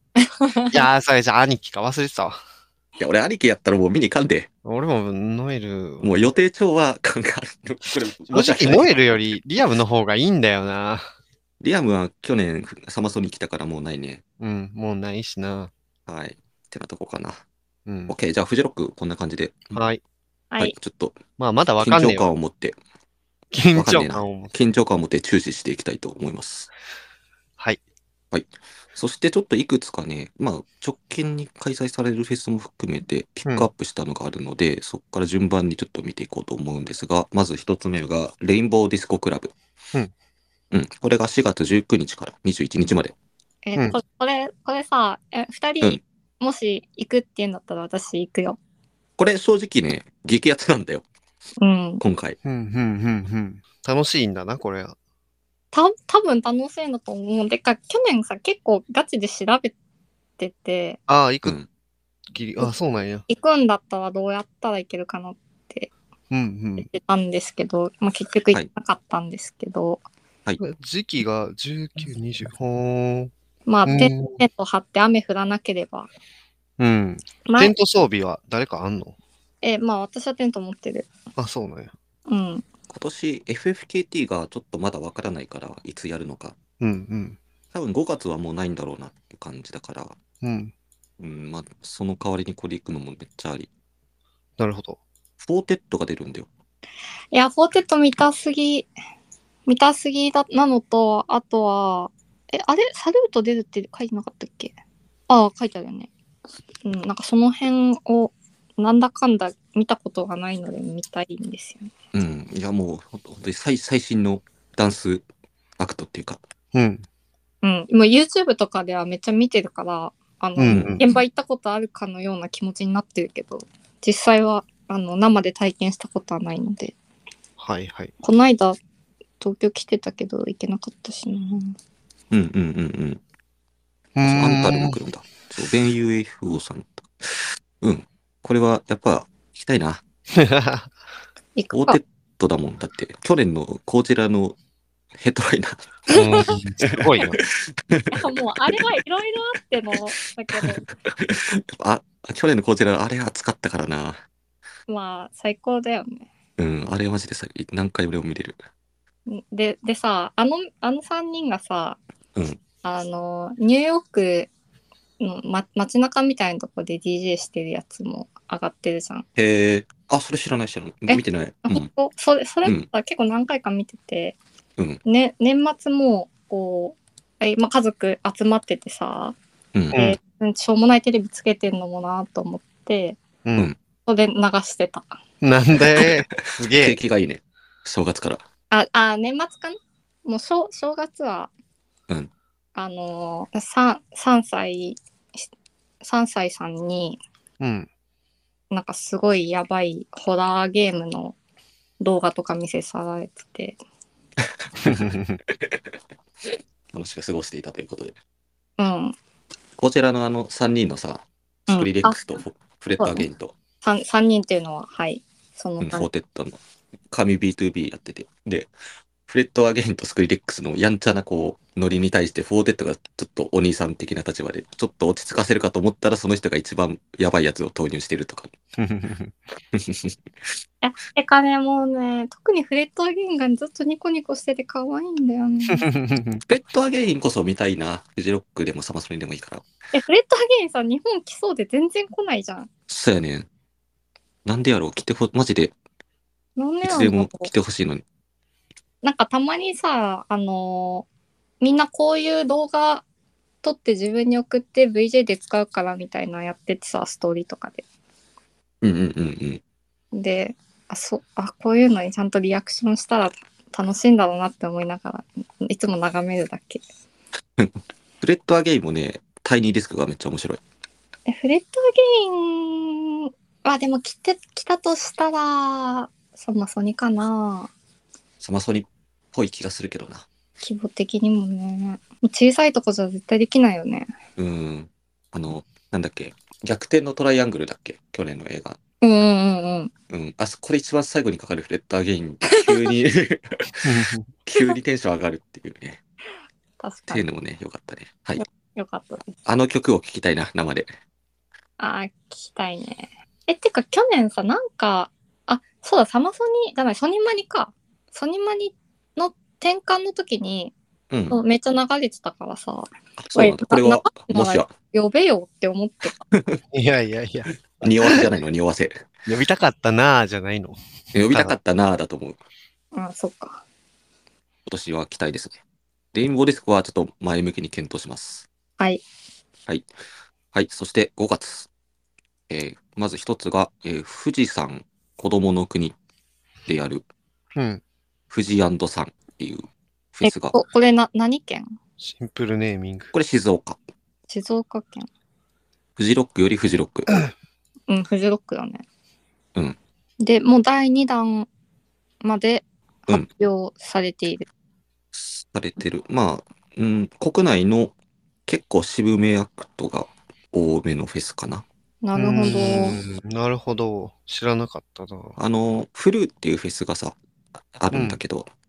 やー、それじゃ兄貴か忘れてたわ。や、俺兄貴やったらもう見に行かんで。俺もノエル、もう予定調和感がある。これ正直ノエルよりリアムの方がいいんだよな。リアムは去年サマソニー来たからもうないね。うん、もうないしな。はい。ってなとこかな。うん。 OK、じゃあフジロックこんな感じで。はい。はい。ちょっとまあまだわかん緊張ねえよ。感を持って、緊わかんね張えな感を持って。緊張感を持って注視していきたいと思います。はい。そしてちょっといくつかね、まあ直近に開催されるフェスも含めてピックアップしたのがあるので、そこから順番にちょっと見ていこうと思うんですが、まず一つ目がレインボーディスコクラブ。うん。うん。これが4月19日から21日まで。え、うんこれ、これ、これさ、え、二人、うんもし行くって言うんだったら私行くよ。これ正直ね、激アツなんだよ、うん。今回。うん、うん、うん、うん。楽しいんだな、これは。た、多分楽しいんだと思う。でか、去年さ、結構ガチで調べてて、ああ、行うくん。きり、あそうなんや。行くんだったらどうやったらいけるかなってうん言っ、てたんですけど、まあ結局行けなかったんですけど、うん。時期が19、20。ほー。まあうんテント張って雨降らなければ、うん。まあテント装備は誰かあんのえ、まあ私はテント持ってる。あ、そうなんや。うん。今年 FFKT がちょっとまだわからないから、いつやるのか。うん、多分5月はもうないんだろうなって感じだから、うん。ううん。ん、まあ、その代わりにこれ行くのもめっちゃあり。なるほど。フォーテッドが出るんだよ。いや、フォーテット見たすぎ、見たすぎだなのと、あとは、え、あれサルート出るって書いてなかったっけああ、書いてあるよね。うん、なんかその辺を、なんだかんだ見たことがないので見たいんですよね。うん。いや、もう、ほんと本当に最最新のダンスアクトっていうか、うん。うん。もう YouTube とかではめっちゃ見てるから、あの、うん、うん。現場行ったことあるかのような気持ちになってるけど、実際は、あの、生で体験したことはないので、はい、はい。こないだ東京来てたけど行けなかったしな。うんうんうんうん。うーんアンタルも来るんだ。そう、ベン UFO さんと。うん。これは、やっぱ、聞きたいな。 行くオーかテ。ッドだもん。だって、去年のこちらのヘッドライナー。うんすごいな。もうあれはいろいろあっての、だ けど、あ、去年のこちら、あれ暑かったからな。まあ最高だよね。うん、あれマジでさ、何回でも見れる。で、でさ、あの、あの3人がさ、うんあの、ニューヨークの、ま、街中みたいなとこで DJ してるやつも上がってるじゃん。へえ。あ、それ知らない、知らなえい。見てない。あう本ん。当それ、それうんさ結構何回か見てて、うんね、年末も、こう、えまあ、家族集まっててさ、うん。うんでうんしょうもないテレビつけてんのもなと思って、うん。それで流してた。なんで、すげ景 え。気がいいね。正月から。あ、あ、年末かなもう正正月は、うんあのー、3, 三歳、3歳さんに、うん。 なんかすごいやばいホラーゲームの動画とか見せされてて、楽しく過ごしていたということで。うん、こちらのあの3人のさ、スクリレックスとフフレットアゲインと、 3, 三人っていうのは、はい、そのうん、フォ感ーテッドの神 B2B やってて。で、フレットアゲインとスクリレックスのやんちゃなこう、ノリに対して、フォーテッドがちょっとお兄さん的な立場で、ちょっと落ち着かせるかと思ったら、その人が一番やばいやつを投入してるとか。てかね、もうね、特にフレットアゲインがずっとニコニコしてて可愛いんだ よね。スペットアゲインこそ見たいな。フジロックでもサマソニでもいいから。え、フレットアゲインさ、日本来そうで全然来ないじゃん。そうやねん。なんでやろう来てほ、マジで、なんでいなつんでだろもう来てほしいのに。なんかたまにさ、あのーみんなこういう動画撮って自分に送って VJ で使うからみたいなのやっててさ、ストーリーとかで。うんうんうんうん。で、あ、そう、あ、こういうのにちゃんとリアクションしたら楽しいんだろうなって思いながら、いつも眺めるだけ。フレットアゲインもね、タイニーディスクがめっちゃ面白い。えフレットアゲインはでも来て、来たとしたら、サマソニかな。サマソニっぽい気がするけどな。規模的にもね。小さいとこじゃ絶対できないよね。うーん。あの、なんだっけ。逆転のトライアングルだっけ去年の映画。うんうんうんうん。うん。あそこれ一番最後にかかるフレットアゲイン、急に、急にテンション上がるっていうね。確っかていうに。のもね、よかったね。はい。よかったです。あの曲を聴きたいな、生で。あー聞きたいね。え、てか去年さ、なんか、あ、そうだ、サマソニじゃない、ソニマニか。ソニマニの転換の時に、うん。そうめっちゃ流れてたからさ、あそうなんだ。これはこ、れなもしや、呼べよって思ってた。いやいやいや、匂わせじゃないの、匂わせ。呼びたかったなぁじゃないの。呼びたかったなぁだと思う。今あ、そっか。年は期待ですね。レインボーディスコはちょっと前向きに検討します。はい。はい。はい。そして5月。えーまず一つが、えー富士山子供の国でやるうん。富士山っていうフェえっスが、と、これな、何県シンプルネーミング。これ静岡。静岡県。富士ロックより富士ロック。うん、フジロックだね。うん。で、もう第2弾までうん発表されている。されてる。まあ、うん、国内の結構渋めアクトが多めのフェスかな。なるほど。ど。なるほど。知らなかったな。あの、フルーっていうフェスがさ、あるんだけど、